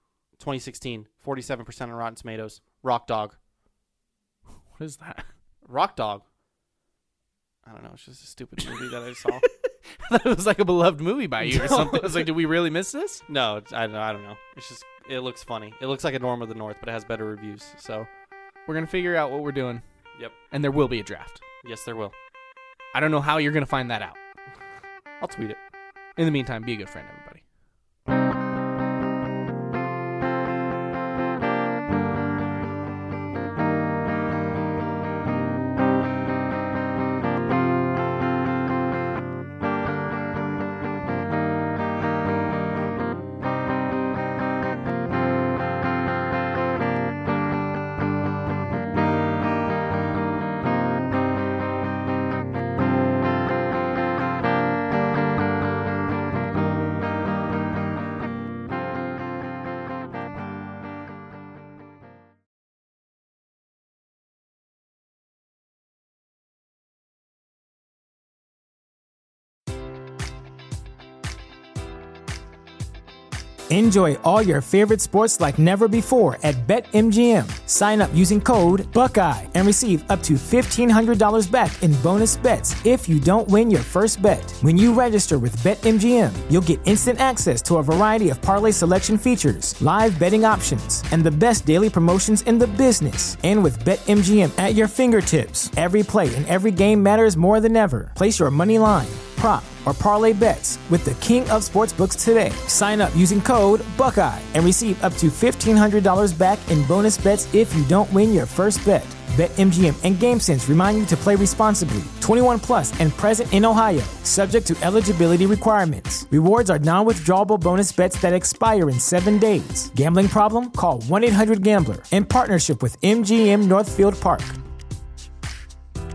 2016, 47% on Rotten Tomatoes. Rock Dog. What is that? Rock Dog. I don't know, it's just a stupid movie that I saw. I thought it was like a beloved movie by you or something. I was like, did we really miss this? No, it's, I, don't- I don't know. It's just it looks funny. It looks like a Norm of the North, but it has better reviews. So, We're gonna figure out what we're doing, yep. and there will be a draft. Yes, there will. I don't know how you're gonna find that out. I'll tweet it. In the meantime, be a good friend, everybody. Enjoy all your favorite sports like never before at BetMGM. Sign up using code Buckeye and receive up to $1,500 back in bonus bets if you don't win your first bet. When you register with BetMGM, you'll get instant access to a variety of parlay selection features, live betting options, and the best daily promotions in the business. And with BetMGM at your fingertips, every play and every game matters more than ever. Place your money line prop, or parlay bets with the king of sportsbooks today. Sign up using code Buckeye and receive up to $1,500 back in bonus bets if you don't win your first bet. BetMGM and GameSense remind you to play responsibly, 21 plus and present in Ohio, subject to eligibility requirements. Rewards are non withdrawable bonus bets that expire in seven days. Gambling problem? Call 1 800 Gambler in partnership with MGM Northfield Park.